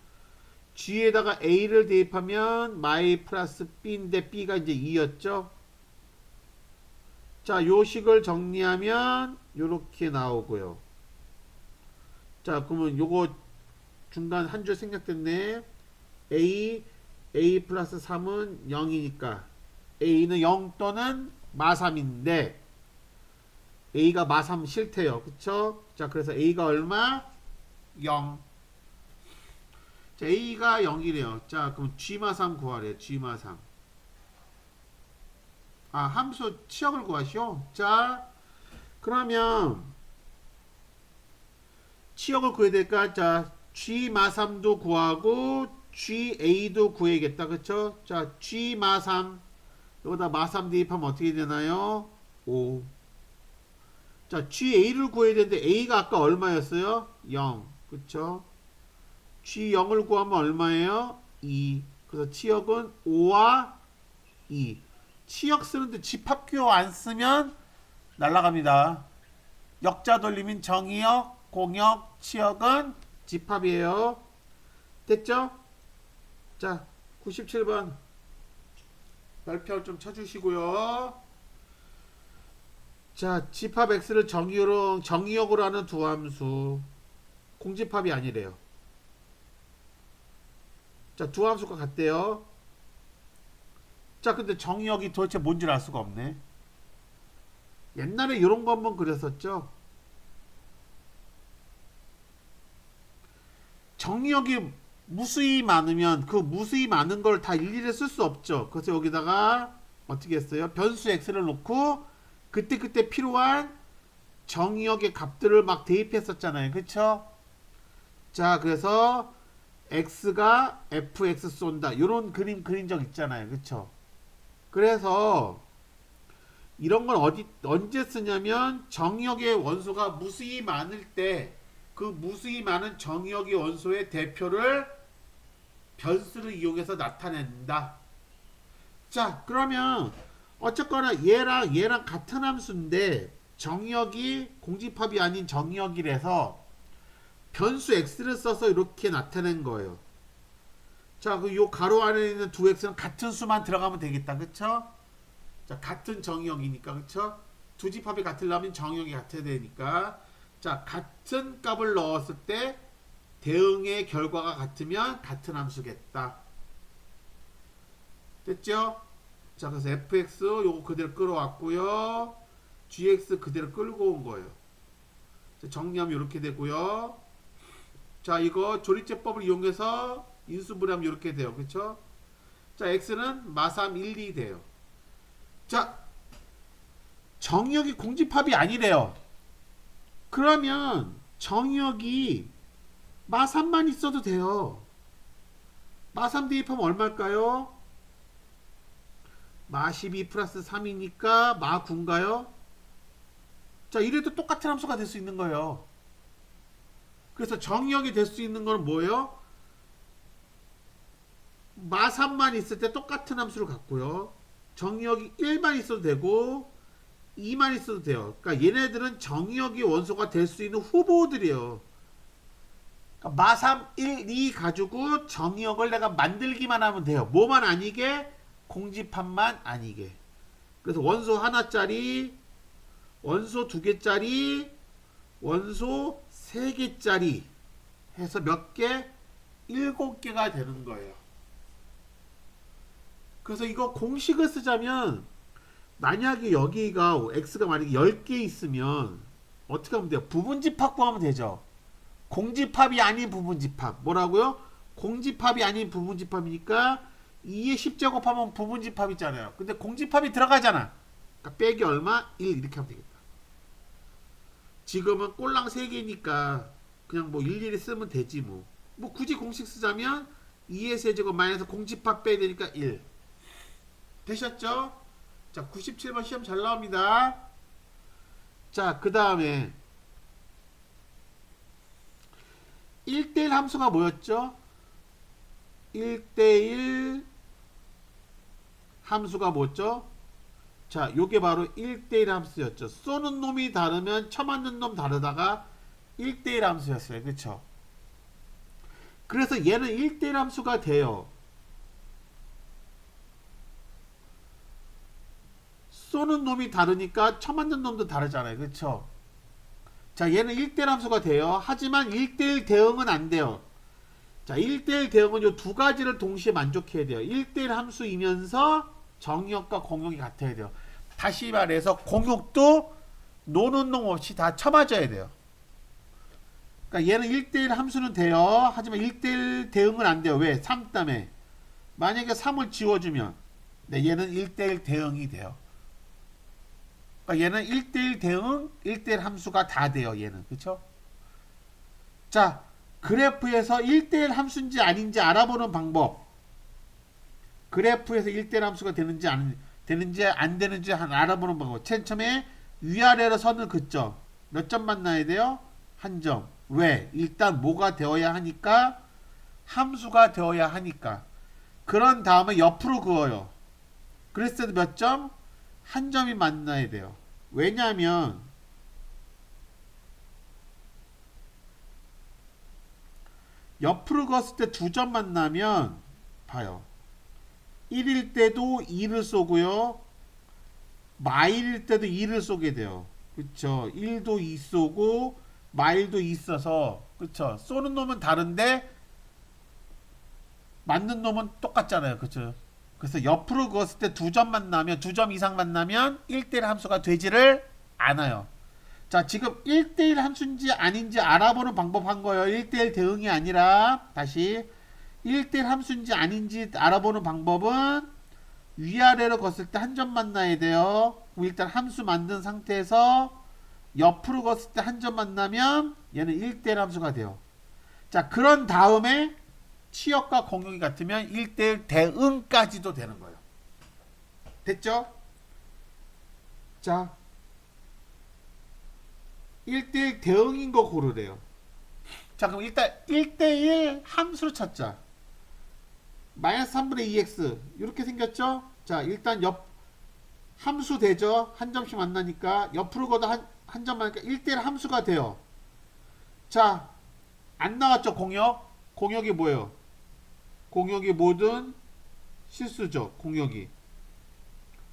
G에다가 A를 대입하면 my 플러스 B인데 B가 이제 2였죠? 자, 요 식을 정리하면 요렇게 나오고요. 자, 그러면 요거 중간 한 줄 생략됐네. A, A 플러스 3은 0이니까 A는 0 또는 마3인데 A가 마3 싫대요. 그쵸? 자, 그래서 A가 얼마? 0. 자, A가 0이래요. 자, 그럼 G마 3 구하래요. G마 3. 아, 함수 치역을 구하시오. 자, 그러면 치역을 구해야 될까? 자, G 마 3도 구하고 GA도 구해야겠다. 그쵸? 자, G 마 3 여기다 마 3 대입하면 어떻게 되나요? 5 자, GA를 구해야 되는데 A가 아까 얼마였어요? 0 그쵸? G0을 구하면 얼마예요? 2 그래서 치역은 5와 2 치역 쓰는데 집합규어 안 쓰면 날라갑니다. 역자 돌리면 정의역, 공역, 치역은 집합이에요. 됐죠? 자, 97번 별표 좀 쳐주시고요. 자, 집합 x를 정의역으로 하는 두 함수 공집합이 아니래요. 자, 두 함수가 같대요. 자, 근데 정의역이 도대체 뭔지 알 수가 없네. 옛날에 이런 거 한번 그랬었죠. 정의역이 무수히 많으면 그 무수히 많은 걸 다 일일이 쓸 수 없죠. 그래서 여기다가 어떻게 했어요? 변수 x를 놓고 그때그때 필요한 정의역의 값들을 막 대입했었잖아요. 그쵸? 자, 그래서 x가 fx 쏜다. 이런 그림 그린 적 있잖아요. 그쵸? 그래서 이런 건 어디 언제 쓰냐면 정역의 원소가 무수히 많을 때 그 무수히 많은 정역의 원소의 대표를 변수를 이용해서 나타낸다. 자, 그러면 어쨌거나 얘랑 얘랑 같은 함수인데 정역이 공집합이 아닌 정역이라서 변수 x를 써서 이렇게 나타낸 거예요. 자, 그 요 가로 안에 있는 두 x는 같은 수만 들어가면 되겠다. 그쵸? 자, 같은 정의역이니까. 그쵸? 두 집합이 같으려면 정의역이 같아야 되니까. 자, 같은 값을 넣었을 때 대응의 결과가 같으면 같은 함수겠다. 됐죠? 자, 그래서 fx 요거 그대로 끌어왔고요. gx 그대로 끌고 온 거예요. 자, 정리하면 이렇게 되고요. 자, 이거 조리제법을 이용해서 인수분해하면 이렇게 돼요. 그쵸? 자, x는 마삼 1, 2 돼요. 자, 정역이 공집합이 아니래요. 그러면 정역이 마3만 있어도 돼요. 마3 대입하면 얼마일까요? 마12 플러스 3이니까 마9인가요? 자, 이래도 똑같은 함수가 될 수 있는 거예요. 그래서 정역이 될 수 있는 건 뭐예요? 마3만 있을 때 똑같은 함수를 갖고요. 정역이 1만 있어도 되고 2만 있어도 돼요. 그러니까 얘네들은 정역이 원소가 될 수 있는 후보들이에요. 그러니까 마3, 1, 2 가지고 정역을 내가 만들기만 하면 돼요. 뭐만 아니게? 공집합만 아니게. 그래서 원소 하나짜리, 원소 두 개짜리, 원소 세 개짜리 해서 몇 개? 일곱 개가 되는 거예요. 그래서 이거 공식을 쓰자면 만약에 여기가 x가 만약에 10개 있으면 어떻게 하면 돼요? 부분집합 구하면 되죠. 공집합이 아닌 부분집합. 뭐라고요? 공집합이 아닌 부분집합이니까 2의 10제곱하면 부분집합 있잖아요. 근데 공집합이 들어가잖아. 그러니까 빼기 얼마? 1 이렇게 하면 되겠다. 지금은 꼴랑 3개니까 그냥 뭐 일일이 쓰면 되지 뭐. 뭐 굳이 공식 쓰자면 2의 세제곱 마이너스 공집합 빼야 되니까 1. 되셨죠? 자, 97번 시험 잘 나옵니다. 자, 그 다음에 1대1 함수가 뭐였죠? 1대1 함수가 뭐죠? 자, 요게 바로 1대1 함수였죠. 쏘는 놈이 다르면 쳐맞는 놈 다르다가 1대1 함수였어요. 그쵸? 그래서 얘는 1대1 함수가 돼요. 쏘는 놈이 다르니까 쳐맞는 놈도 다르잖아요. 그쵸? 자, 얘는 1대1 함수가 돼요. 하지만 1대1 대응은 안 돼요. 자, 1대1 대응은 요 두 가지를 동시에 만족해야 돼요. 1대1 함수이면서 정역과 공역이 같아야 돼요. 다시 말해서 공역도 노는 놈 없이 다 쳐맞아야 돼요. 그러니까 얘는 1대1 함수는 돼요. 하지만 1대1 대응은 안 돼요. 왜? 3 때문에. 만약에 3을 지워주면 네, 얘는 1대1 대응이 돼요. 그러니까 얘는 1대1 대응, 1대1 함수가 다 돼요. 얘는. 그쵸? 자, 그래프에서 1대1 함수인지 아닌지 알아보는 방법. 그래프에서 1대1 함수가 되는지 안 되는지 안 되는지 한 알아보는 방법. 맨 처음에 위아래로 선을 긋죠. 몇 점 만나야 돼요? 한 점. 왜? 일단 뭐가 되어야 하니까 함수가 되어야 하니까. 그런 다음에 옆으로 그어요. 그랬을 때도 몇 점? 한 점이 만나야 돼요. 왜냐하면 옆으로 그었을 때 두 점 만나면 봐요. 1일 때도 2를 쏘고요. 마일일 때도 2를 쏘게 돼요. 그쵸? 1도 2 쏘고 마일도 있어서 그쵸? 쏘는 놈은 다른데 맞는 놈은 똑같잖아요. 그쵸? 그래서 옆으로 그었을 때 두 점 만나면 두 점 이상 만나면 1대1 함수가 되지를 않아요. 자, 지금 1대1 함수인지 아닌지 알아보는 방법 한 거예요. 1대1 대응이 아니라 다시 1대1 함수인지 아닌지 알아보는 방법은 위아래로 걷을 때 한 점 만나야 돼요. 일단 함수 만든 상태에서 옆으로 걷을 때 한 점 만나면 얘는 1대1 함수가 돼요. 자, 그런 다음에 치역과 공역이 같으면 1대1 대응까지도 되는 거예요. 됐죠? 자, 1대1 대응인 거 고르래요. 자, 그럼 일단 1대1 함수를 찾자. 마이너스 3분의 2x 이렇게 생겼죠? 자, 일단 옆 함수 되죠? 한 점씩 만나니까 옆으로 걷어 한, 한 점 만나니까 1대1 함수가 돼요. 자, 안 나왔죠, 공역? 공역이 뭐예요? 공역이 뭐든 실수죠, 공역이.